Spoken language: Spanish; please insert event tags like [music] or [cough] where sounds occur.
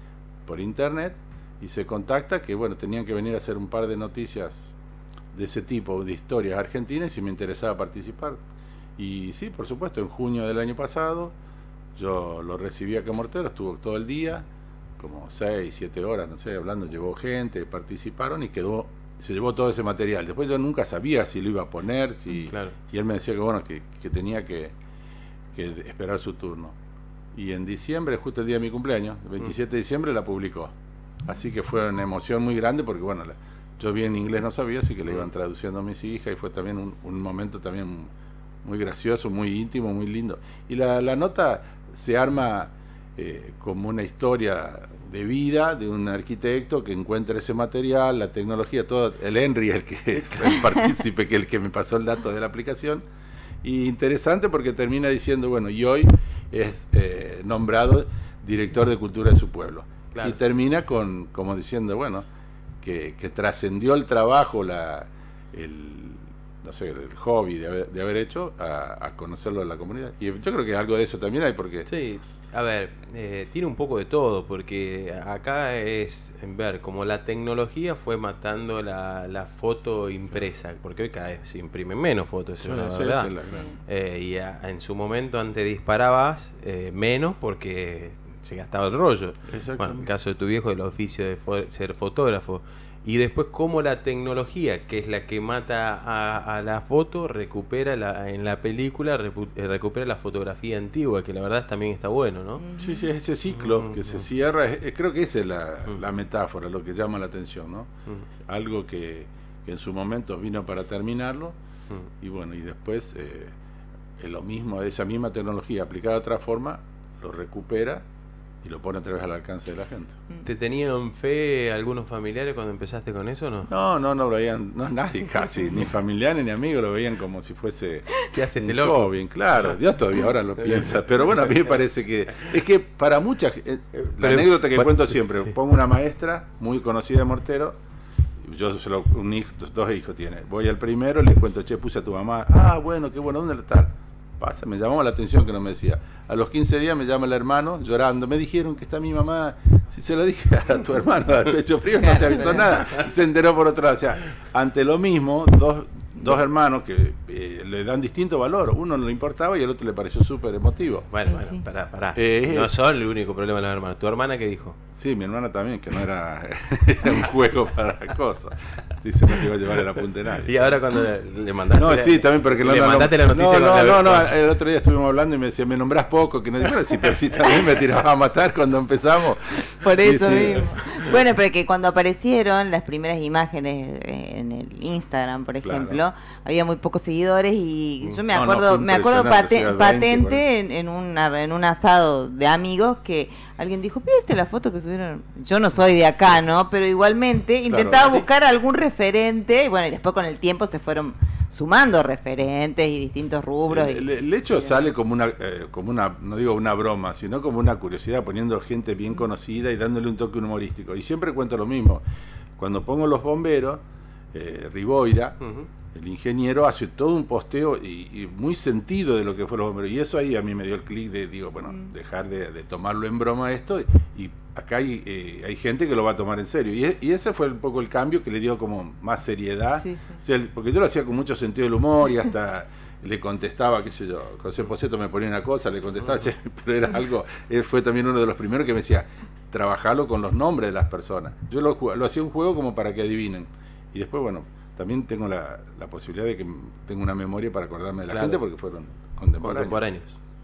por internet y se contacta que bueno, tenían que venir a hacer un par de noticias de ese tipo, de historias argentinas, y me interesaba participar. Y sí, por supuesto, en junio del año pasado yo lo recibí acá Mortero, estuvo todo el día, como 6, 7 horas, no sé, hablando, llevó gente, participaron y quedó, se llevó todo ese material. Después yo nunca sabía si lo iba a poner, si, y él me decía que bueno, que, tenía que, esperar su turno. Y en diciembre, justo el día de mi cumpleaños, el 27 de diciembre, la publicó. Así que fue una emoción muy grande porque bueno, yo bien inglés no sabía, así que le iban traduciendo a mis hijas y fue también un, momento también muy gracioso, muy íntimo, muy lindo. Y la, la nota se arma eh, como una historia de vida de un arquitecto que encuentra ese material, la tecnología, todo, el Henry, el que [laughs] el partícipe, que el que me pasó el dato de la aplicación. Y interesante porque termina diciendo, bueno, y hoy es eh, nombrado director de cultura de su pueblo. Y termina con, como diciendo, bueno, que, trascendió el trabajo, la, el, no sé, el hobby de haber, hecho a, a, conocerlo en la comunidad. Y yo creo que algo de eso también hay porque... Sí, a ver, eh, tiene un poco de todo, porque acá es ver como la tecnología fue matando la, foto impresa, porque hoy cada vez se imprimen menos fotos, eso es verdad. Eh, y en su momento antes disparabas eh, menos porque se gastaba el rollo. Bueno, en el caso de tu viejo, el oficio de ser fotógrafo y después cómo la tecnología, que es la que mata a, la foto, recupera la, en la película, eh, recupera la fotografía antigua, que la verdad también está bueno, ¿no? Sí, sí, ese ciclo que se cierra, creo que esa es la, metáfora, lo que llama la atención, ¿no? Algo que, en su momento vino para terminarlo, y bueno, y después eh, lo mismo, esa misma tecnología aplicada de otra forma, lo recupera y lo pone otra vez al alcance de la gente. Mm. ¿Te tenían fe algunos familiares cuando empezaste con eso o no? No, no, no lo veían, no [laughs] nadie casi, ni familiares ni amigos lo veían como si fuese ¿Qué hace este loco? bien, claro, Dios todavía ahora lo [laughs] piensa, pero bueno, a mí me parece que es que para muchas eh, la anécdota que cuento siempre, pongo una maestra muy conocida de Mortero yo solo un hijo, dos hijos tiene. Voy al primero, le cuento, che, puse a tu mamá. Ah, bueno, qué bueno, ¿dónde está? Pasa? Me llamaba la atención que no me decía. A los 15 días me llama el hermano llorando. Me dijeron que está mi mamá. Si se lo dije a tu hermano al pecho frío, no te avisó nada. Se enteró por otro lado. O sea, ante lo mismo, dos, dos hermanos que eh, le dan distinto valor. Uno no le importaba y el otro le pareció súper emotivo. Bueno, bueno, pará, pará. Eh, no son el único problema de los hermanos. ¿Tu hermana qué dijo? Sí, mi hermana también, que no era, [laughs] un juego para cosas. [laughs] Dice no te iba a llevar a la punta de nadie. Y ahora cuando le, mandaste. No, sí, también porque le mandaste la noticia. No, no, no, el otro día estuvimos hablando y me decía, me nombrás poco, que no digo, si, pero si también me tiraba a matar cuando empezamos. [laughs] Por eso mismo. Bueno, pero que cuando aparecieron las primeras imágenes en el Instagram, por ejemplo, había muy pocos seguidores y yo me acuerdo, me acuerdo patente en, en, una, en un asado de amigos que alguien dijo, ¿viste la foto que subieron? Yo no soy de acá, ¿no? Pero igualmente intentaba buscar algún referente y bueno, y después con el tiempo se fueron sumando referentes y distintos rubros. El, hecho sale como una, eh, como una, no digo una broma, sino como una curiosidad, poniendo gente bien conocida y dándole un toque humorístico. Y siempre cuento lo mismo. Cuando pongo los bomberos, eh, Riboira, el ingeniero hace todo un posteo y, muy sentido de lo que fue los bomberos. Y eso ahí a mí me dio el clic de, digo, bueno, mm. dejar de, tomarlo en broma esto. Y acá hay, eh, hay gente que lo va a tomar en serio. Y, y, ese fue un poco el cambio que le dio como más seriedad. porque yo lo hacía con mucho sentido del humor y hasta [laughs] le contestaba, qué sé yo, José Poseto me ponía una cosa, le contestaba, che, pero era algo, él fue también uno de los primeros que me decía, trabajarlo con los nombres de las personas. Yo lo, lo hacía un juego como para que adivinen. Y después, bueno, también tengo la, la, posibilidad de que tengo una memoria para acordarme de la gente porque fueron contemporáneos.